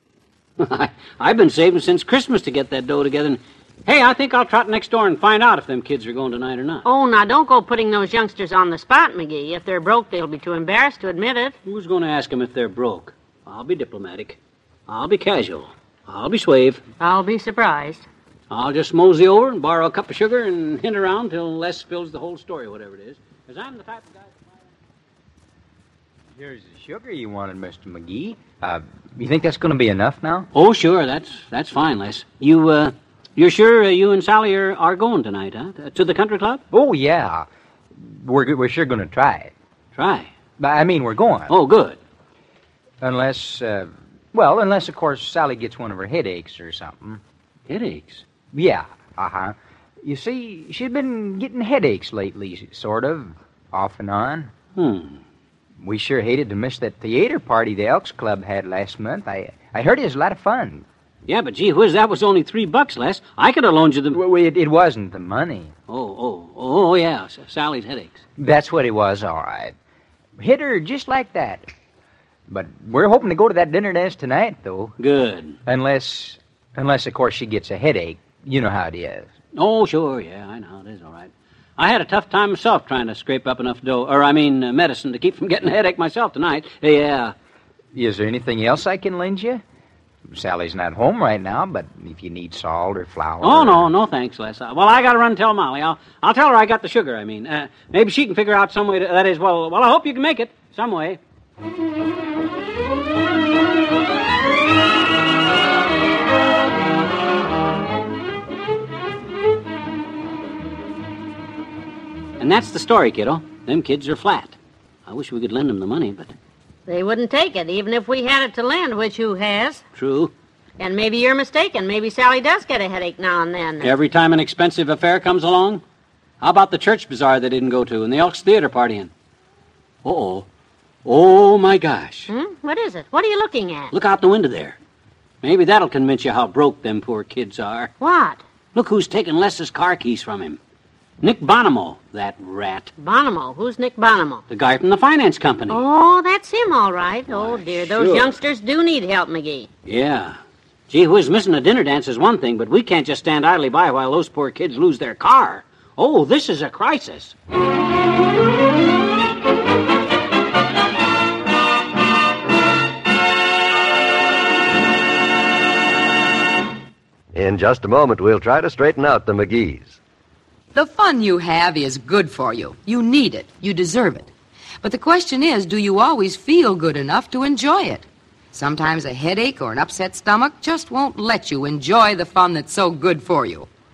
I've been saving since Christmas to get that dough together. And, hey, I think I'll trot next door and find out if them kids are going tonight or not. Oh, now don't go putting those youngsters on the spot, McGee. If they're broke, they'll be too embarrassed to admit it. Who's going to ask them if they're broke? I'll be diplomatic. I'll be casual. I'll be suave. I'll be surprised. I'll just mosey over and borrow a cup of sugar and hint around till Les spills the whole story, whatever it is. Because I'm the type of guy. Here's the sugar you wanted, Mr. McGee. Uh, you think that's going to be enough now? Oh, sure, that's that's fine, Les. You, uh, you're sure uh, you and Sally are, are going tonight, huh? T- To the country club? Oh, yeah. We're, go- we're sure going to try it. Try. But, I mean, we're going. Oh, good. Unless, uh, Well, unless, of course, Sally gets one of her headaches or something. Headaches. Yeah, uh huh. You see, she'd been getting headaches lately, sort of, off and on. Hmm. We sure hated to miss that theater party the Elks Club had last month. I I heard it was a lot of fun. Yeah, but gee whiz, that was only three bucks less. I could have loaned you the. Well, it, it wasn't the money. Oh, oh, oh, yeah, S- Sally's headaches. That's what it was, all right. Hit her just like that. But we're hoping to go to that dinner dance tonight, though. Good. Unless, unless, of course, she gets a headache. You know how it is. Oh, sure, yeah, I know how it is all right. I had a tough time myself trying to scrape up enough dough, or I mean, uh, medicine to keep from getting a headache myself tonight. Uh, Yeah. Is there anything else I can lend you? Sally's not home right now, but if you need salt or flour. Oh no, no thanks, Les. Uh, Well, I gotta run and tell Molly. I'll, I'll tell her I got the sugar. I mean, uh, maybe she can figure out some way. To, that is, well, well, I hope you can make it some way. And that's the story, kiddo. Them kids are flat. I wish we could lend them the money, but They wouldn't take it, even if we had it to lend, which who has? true. And maybe you're mistaken. Maybe Sally does get a headache now and then. Every time an expensive affair comes along? How about the church bazaar they didn't go to and the Elks Theater partying? Uh oh. Oh my gosh. Hmm? What is it? What are you looking at? Look out the window there. Maybe that'll convince you how broke them poor kids are. What? Look who's taking Les's car keys from him. Nick Bonomo, that rat. Bonomo. Who's Nick Bonomo? The guy from the finance company. Oh, that's him, all right. Oh, dear. Those sure. youngsters do need help, McGee. Yeah. Gee whiz, missing a dinner dance is one thing, but we can't just stand idly by while those poor kids lose their car. Oh, this is a crisis. In just a moment, we'll try to straighten out the McGees. The fun you have is good for you. You need it. You deserve it. But the question is do you always feel good enough to enjoy it? Sometimes a headache or an upset stomach just won't let you enjoy the fun that's so good for you.